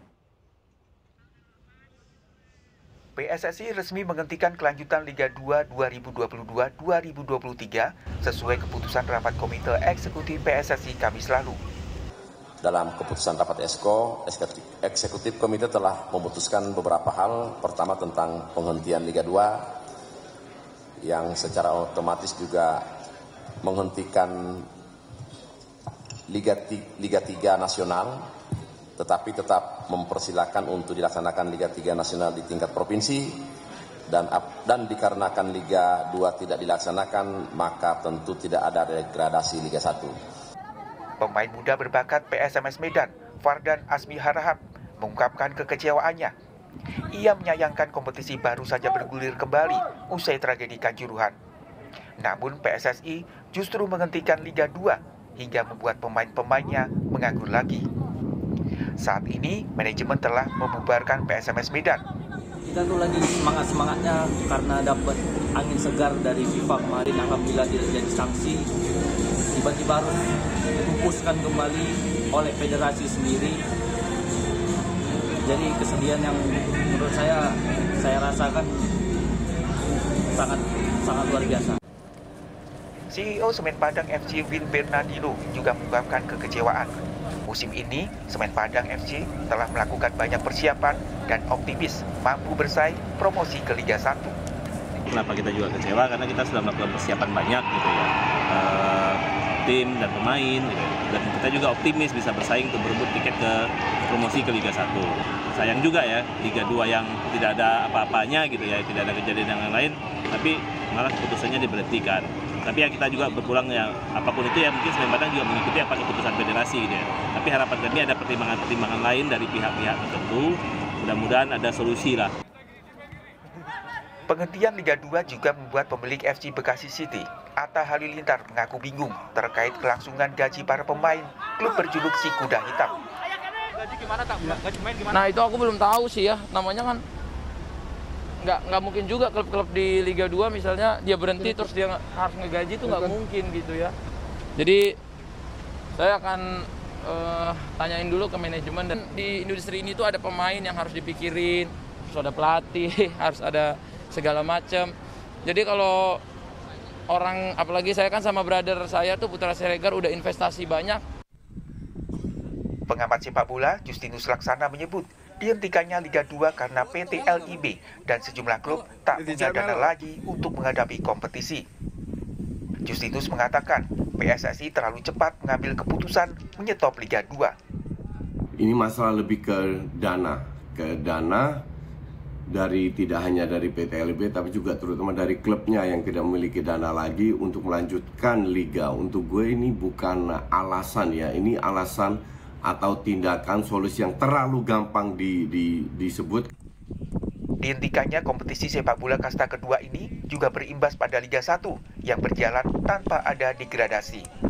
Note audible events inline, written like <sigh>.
PSSI resmi menghentikan kelanjutan Liga 2 2022-2023 sesuai keputusan rapat Komite Eksekutif PSSI Kamis lalu. Dalam keputusan rapat ESKO, eksekutif komite telah memutuskan beberapa hal. Pertama tentang penghentian Liga 2 yang secara otomatis juga menghentikan Liga, Liga 3 nasional, tetapi tetap mempersilahkan untuk dilaksanakan Liga 3 nasional di tingkat provinsi dan dan dikarenakan Liga 2 tidak dilaksanakan maka tentu tidak ada degradasi Liga 1. Pemain muda berbakat PSMS Medan, Fardan Asmi Harahap, mengungkapkan kekecewaannya. Ia menyayangkan kompetisi baru saja bergulir kembali usai tragedi Kanjuruhan. Namun PSSI justru menghentikan Liga 2 hingga membuat pemain-pemainnya menganggur lagi. Saat ini, manajemen telah membubarkan PSMS Medan. Kita tuh lagi semangat-semangatnya karena dapat angin segar dari FIFA kemarin. Alhamdulillah tidak jadi sanksi. Tiba-tiba harus dihapuskan kembali oleh federasi sendiri. Jadi kesedihan yang menurut saya saya rasakan sangat sangat luar biasa. CEO Semen Padang FC Win Bernardino juga mengungkapkan kekecewaan. Musim ini, Semen Padang FC telah melakukan banyak persiapan dan optimis mampu bersaing promosi ke Liga 1. Kenapa kita juga kecewa? Karena kita sudah melakukan persiapan banyak gitu ya. Uh, tim dan pemain gitu. dan kita juga optimis bisa bersaing untuk berebut tiket ke promosi ke Liga 1 sayang juga ya Liga 2 yang tidak ada apa-apanya gitu ya tidak ada kejadian yang lain tapi malah keputusannya diberhentikan. Tapi ya kita juga berpulang ya apa pun itu ya mungkin Semen Padang juga mengikuti apa keputusan federasi gitu ya. Tapi harapan kami ada pertimbangan-pertimbangan lain dari pihak-pihak tertentu. Mudah-mudahan ada solusi lah Penghentian Liga 2 juga membuat pemilik FC Bekasi City, Atta Halilintar mengaku bingung terkait kelangsungan gaji para pemain klub berjuluk si kuda hitam. Gaji gimana kak? Gaji pemain gimana? Nah itu aku belum tahu sih ya, namanya kan nggak nggak mungkin juga klub-klub di Liga 2 misalnya dia berhenti terus dia harus ngegaji itu nggak mungkin gitu ya. Jadi saya akan uh, tanyain dulu ke manajemen dan di industri ini tuh ada pemain yang harus dipikirin, <laughs> harus ada pelatih, harus ada segala macam. Jadi kalau orang apalagi saya kan sama brother saya tuh Putra Siregar udah investasi banyak. Pengamat sepak bola Justinus Laksana menyebut dihentikannya Liga 2 karena PT LIB dan sejumlah klub tak punya dana lagi untuk menghadapi kompetisi. Justinus mengatakan PSSI terlalu cepat mengambil keputusan menyetop Liga 2. Ini masalah lebih ke dana, ke dana dari tidak hanya dari PT LB tapi juga terutama dari klubnya yang tidak memiliki dana lagi untuk melanjutkan liga. Untuk gue ini bukan alasan ya, ini alasan atau tindakan solusi yang terlalu gampang di, di, disebut. Dihentikannya kompetisi sepak bola kasta kedua ini juga berimbas pada Liga 1 yang berjalan tanpa ada degradasi.